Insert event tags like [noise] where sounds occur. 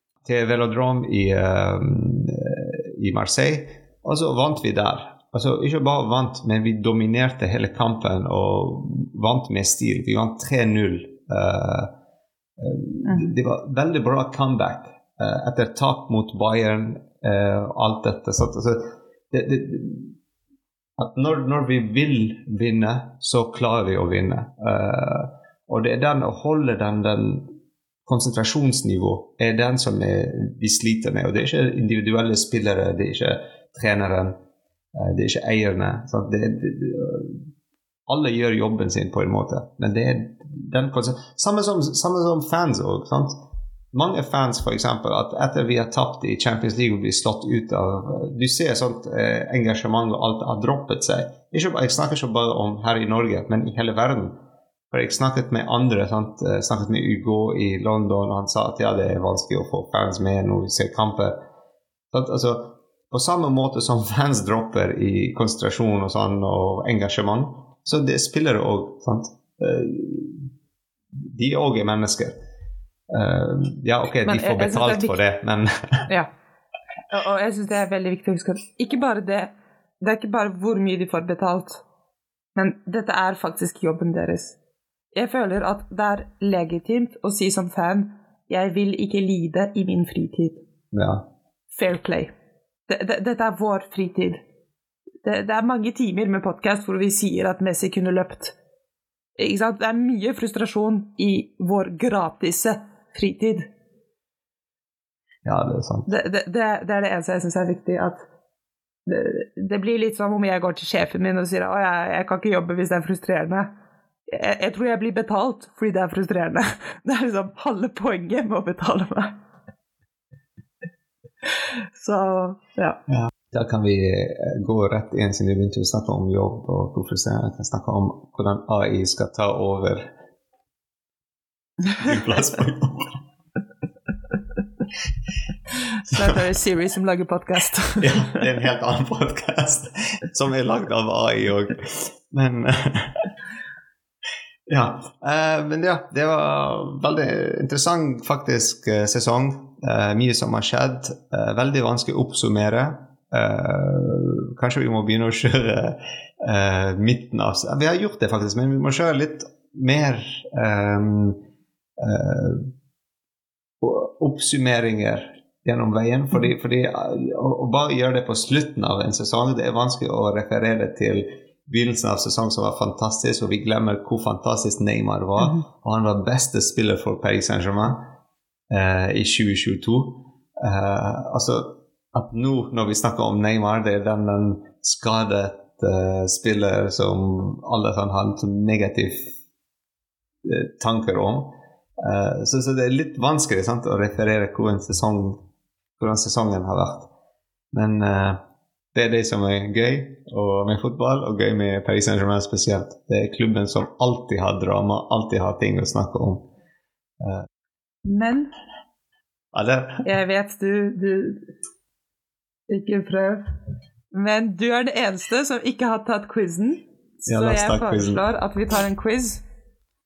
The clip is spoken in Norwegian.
til Velodrome i, i Marseille, og så vant vi der. Altså, ikke bare vant, men vi dominerte hele kampen og vant med stil. Vi vant 3-0. Mm. det var veldig bra comeback etter tap mot Bayern og alt dette. Så, altså, det, det, at når, når, vi vil vinne, så klarer vi å vinne. Og det er den å holde den, den konsentrasjonsnivå er den som vi sliter med. Og det er ikke individuelle spillere, det er ikke treneren, uh, det er ikke eierne. Det, det, alle gjør jobben sin på en måte, men det er den Samme som, samme som fans òg mange fans f.eks. at etter vi har tapt i Champions League og blir slått ut av Du ser sånt eh, engasjement og alt har droppet seg. Ikke, jeg snakker ikke bare om her i Norge, men i hele verden. For Jeg snakket med andre. Sant? Jeg snakket med Ugo i London, og han sa at ja, det er vanskelig å få fans med når vi ser kamper. Altså, på samme måte som [laughs] fans dropper i konsentrasjon og, sånn, og engasjement, så det spiller òg. sant. de òg er mennesker. Uh, ja, OK, men de får betalt for det, men [laughs] Ja. Og jeg syns det er veldig viktig å huske ikke bare det Det er ikke bare hvor mye de får betalt, men dette er faktisk jobben deres. Jeg føler at det er legitimt å si som fan jeg vil ikke lide i min fritid. Ja. Fair play. Dette er vår fritid. Det, det er mange timer med podkast hvor vi sier at Messi kunne løpt. Det er mye frustrasjon i vår gratise fritid. Ja, det er sant. Det, det, det, det er det eneste jeg syns er viktig. at det, blir litt som om jeg går til sjefen min og sier at jeg, jeg kan ikke jobbe hvis det er frustrerende. Jeg, jeg, tror jeg blir betalt fordi det er frustrerende. [laughs] Det er liksom halve poenget med å betale meg. [laughs] Så ja. ja. Da kan vi eh, gå rett inn siden vi begynte å snakke om jobb og profesjonell. Kan snakke om hvordan AI skal ta over [laughs] din plass på jobb. [laughs] Snart er det Siri som lager podkast. ja, det er en helt annen podkast som er lagd av AI òg. Men Ja. Uh, men ja, det var veldig interessant faktisk uh, sesong. Uh, mye som har skjedd. veldig vanskelig å oppsummere. kanskje vi må begynne å kjøre midten av Vi har gjort det, faktisk, men vi må kjøre litt mer um, oppsummeringer gjennom veien. Fordi, fordi å, bare gjøre det på slutten av en sesong, det er vanskelig å referere til begynnelsen av sesongen som var fantastisk, og vi glemmer hvor fantastisk Neymar var. Mm. Og han var beste spiller for Paris Saint-Germain eh, i 2022. Eh, altså at nå når vi snakker om Neymar, det er den, den skadet eh, spiller som alle kan har sånn negative uh, tanker om. Uh, så, så, det er litt vanskelig sant, å referere hvordan, sesong, hvordan, sesongen har vært. Men uh, det er det som er gøy med fotball, og gøy med Paris Saint-Germain spesielt. Det er klubben som alltid har drama, alltid har ting å snakke om. Men Jeg vet du, du Ikke prøv. Men du er den eneste som ikke har tatt quizen, så ja, jeg foreslår at vi tar en quiz.